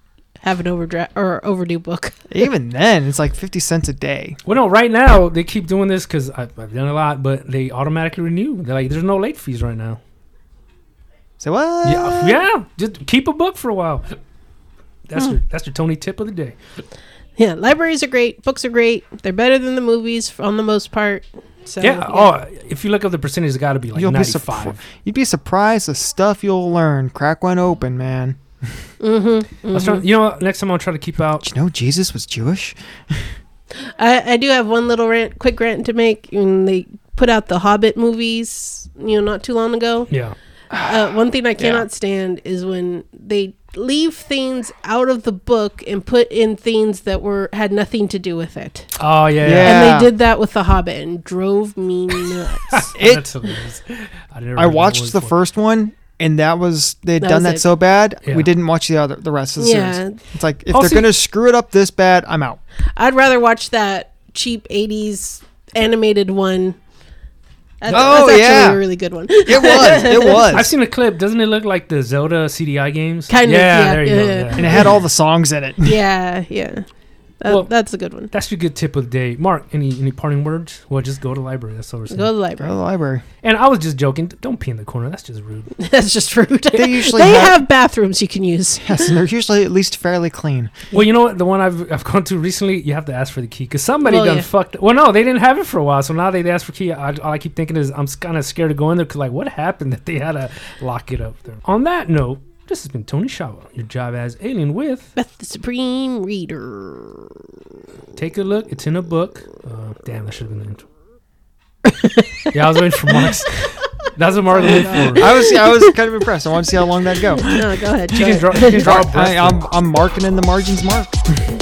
have an overdraft or overdue book. Even then, it's like fifty cents a day. Well, no. Right now they keep doing this because I've, I've done a lot, but they automatically renew. They're like, there's no late fees right now. So what? Yeah, yeah. Just keep a book for a while. That's your that's your Tony tip of the day. Yeah, libraries are great. Books are great. They're better than the movies f- on the most part. So yeah. Oh, if you look up the percentage, it's got to be like You'll be 95. surprised. You'd be surprised the stuff you'll learn. Crack one open, man. Mm-hmm, I was trying- you know, what? next time I'll try to keep out. Did you know Jesus was Jewish? I, I do have one little rant, quick rant to make. And they put out the Hobbit movies, you know, not too long ago. Yeah. Uh, one thing I cannot stand is when they leave things out of the book and put in things that were had nothing to do with it. Oh yeah. Yeah. And they did that with The Hobbit and drove me nuts. It- That's hilarious. I, never heard I that watched word the before. first one, and that was they'd That done was that it. so bad Yeah. we didn't watch the other the rest of the yeah, series. It's like if Oh, they're see- gonna screw it up this bad, I'm out. I'd rather watch that cheap 80s animated one. That- Oh, that's actually yeah. a really good one. It was. It was. I've seen a clip. Doesn't it look like the Zelda CDI games? Kind of, yeah, There you go. yeah. yeah. and it had all the songs in it. yeah, yeah. That, Well- that's a good one. That's your good tip of the day, Mark. Any any parting words? Well, just go to the library. That's all we're Go saying. to the Go to library. the library. And I was just joking. Don't pee in the corner. That's just rude. That's just rude. They usually they have- have bathrooms you can use. Yes, and they're usually at least fairly clean. Well, you know what? The one I've I've gone to recently, you have to ask for the key because somebody Well, done yeah. fucked. Well, no, they didn't have it for a while, so now they, they ask for key. I, all I keep thinking is I'm kind of scared to go in there because like what happened that they had to lock it up there. On that note, this has been Tony Shawa, your job as alien with. Beth the Supreme Reader. Take a look. It's in a book. Uh, damn, that should have been an intro. yeah, I was waiting for Mark's. That's what Mark waited for. I was I was kind of impressed. I want to see how long that go. No, go ahead. She go can ahead. draw. She can draw a I, breath. I'm I'm marking in the margins. Mark.